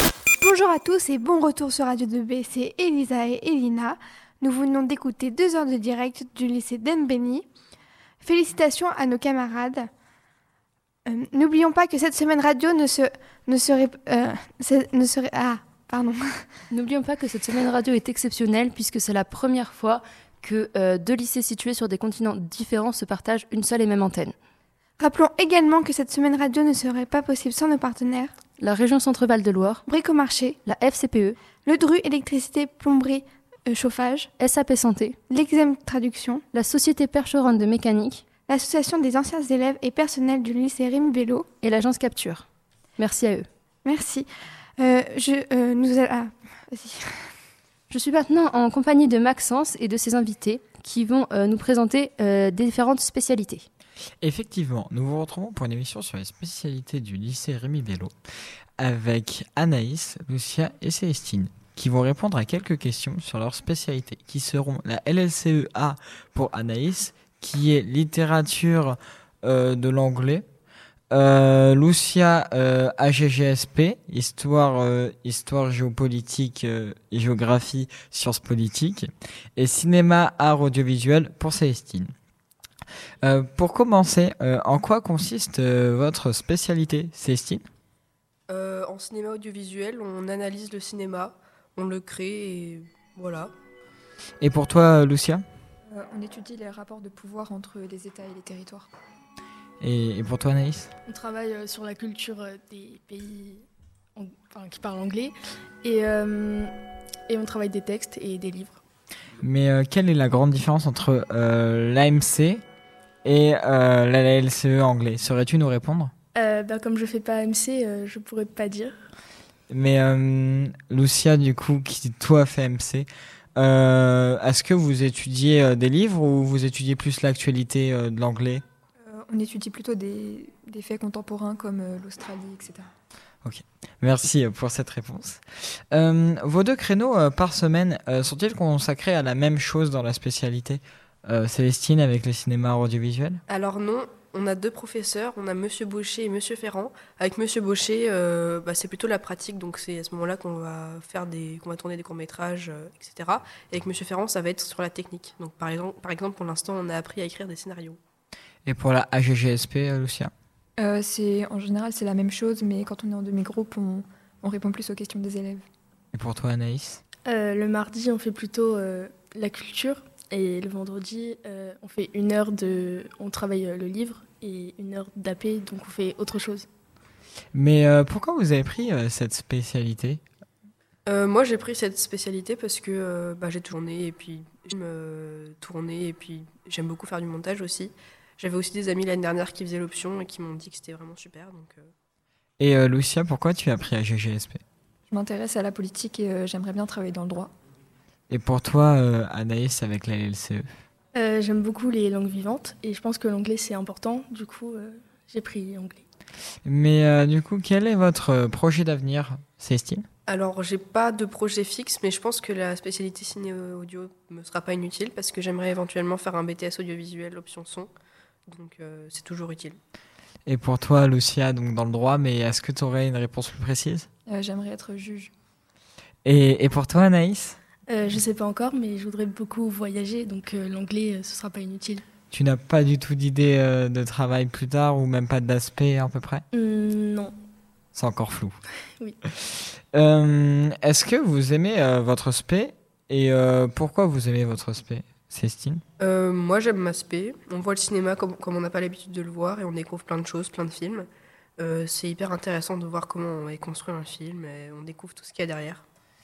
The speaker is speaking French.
Bonjour à tous et bon retour sur Radio 2B, c'est Elisa et Elina. Nous venons d'écouter deux heures de direct du lycée d'Embeni. Félicitations à nos camarades. Euh, N'oublions pas que cette semaine radio ne, se, ne serait... euh, se- ne serait... Ah, pardon. N'oublions pas que cette semaine radio est exceptionnelle puisque c'est la première fois que euh, deux lycées situés sur des continents différents se partagent une seule et même antenne. Rappelons également que cette semaine radio ne serait pas possible sans nos partenaires La région Centre-Val de Loire, Bricomarché, la FCPE, Le Dru Électricité Plomberie euh, Chauffage, SAP Santé, l'Exem Traduction, la Société Percheronne de Mécanique l'Association des anciens élèves et personnels du lycée Rime Vélo. et l'agence Capture. Merci à eux. Merci. Euh, je, euh, nous a- ah, vas-y. Je suis maintenant en compagnie de Maxence et de ses invités qui vont euh, nous présenter euh, différentes spécialités. Effectivement, nous vous retrouvons pour une émission sur les spécialités du lycée Rémi Bello avec Anaïs, Lucia et Célestine qui vont répondre à quelques questions sur leurs spécialités qui seront la LLCEA E pour Anaïs qui est littérature euh, de l'anglais, euh, Lucia euh, AGGSP, histoire, euh, histoire géopolitique euh, et géographie, sciences politiques et cinéma, art audiovisuel pour Célestine. Euh, pour commencer, euh, en quoi consiste euh, votre spécialité, Célestine Euh, en cinéma audiovisuel, on analyse le cinéma, on le crée et voilà. Et pour toi, euh, Lucia Euh, on étudie les rapports de pouvoir entre les États et les territoires. et, et pour toi, Anaïs On travaille euh, sur la culture euh, des pays ang- enfin, qui parlent anglais et, euh, et on travaille des textes et des livres. Mais euh, quelle est la grande différence entre euh, l'AMC et euh, la la LCE anglais Saurais-tu nous répondre Euh, bah, comme je fais pas AMC, euh, je pourrais pas dire. Mais euh, Lucia, du coup, qui toi fait MC, euh, est-ce que vous étudiez euh, des livres ou vous étudiez plus l'actualité euh, de l'anglais Euh, on étudie plutôt des, des faits contemporains comme euh, l'Australie, etc. Merci euh, pour cette réponse. Euh, vos deux créneaux euh, par semaine euh, sont-ils consacrés à la même chose dans la spécialité euh, Célestine avec le cinéma audiovisuel Alors non, on a deux professeurs, on a Monsieur Baucher et Monsieur Ferrand. Avec Monsieur Baucher, euh, bah, c'est plutôt la pratique, donc c'est à ce moment-là qu'on va faire des, qu'on va tourner des courts métrages, etc. Et avec Monsieur Ferrand, ça va être sur la technique. Donc par exemple, par exemple, pour l'instant, on a appris à écrire des scénarios. Et pour la AGGSP, euh, Lucia Euh, c'est- en général, c'est la même chose, mais quand on est en demi-groupe, on, on répond plus aux questions des élèves. Et pour toi, Anaïs Euh, le mardi, on fait plutôt euh, la culture et le vendredi, euh, on fait une heure de, on travaille euh, le livre et une heure d'AP, donc on fait autre chose. Mais euh, pourquoi vous avez pris euh, cette spécialité Euh, moi, j'ai pris cette spécialité parce que euh, bah, j'ai tourné et puis j'aime euh, tourner et puis j'aime beaucoup faire du montage aussi. J'avais aussi des amis l'année dernière qui faisaient l'option et qui m'ont dit que c'était vraiment super. Donc euh, Et euh, Lucia, pourquoi tu as pris AGGSP Je m'intéresse à la politique et euh, j'aimerais bien travailler dans le droit. Et pour toi, euh, Anaïs avec la E. LCE Euh, J'aime beaucoup les langues vivantes et je pense que l'anglais c'est important, du coup euh, j'ai pris anglais. Mais euh, du coup, quel est votre euh, projet d'avenir, Célestine Alors, j'ai pas de projet fixe, mais je pense que la spécialité ciné-audio me sera pas inutile parce que j'aimerais éventuellement faire un BTS audiovisuel option son. Donc, euh, c'est toujours utile. Et pour toi, Lucia, donc dans le droit, mais est-ce que tu aurais une réponse plus précise Euh, j'aimerais être juge. et, et pour toi, Anaïs Euh, je sais pas encore, mais je voudrais beaucoup voyager, donc euh, l'anglais euh, ce sera pas inutile. Tu n'as pas du tout d'idée euh, de travail plus tard ou même pas d'aspect à peu près Hmm, non. C'est encore flou. Oui. Euh, Est-ce que vous aimez euh, votre spé et euh, pourquoi vous aimez votre spé, Célestine Euh, moi, j'aime m'asper. On voit le cinéma comme, comme on n'a pas l'habitude de le voir et on découvre plein de choses, plein de films. Euh, c'est hyper intéressant de voir comment est construit un film et on découvre tout ce qu'il y a derrière.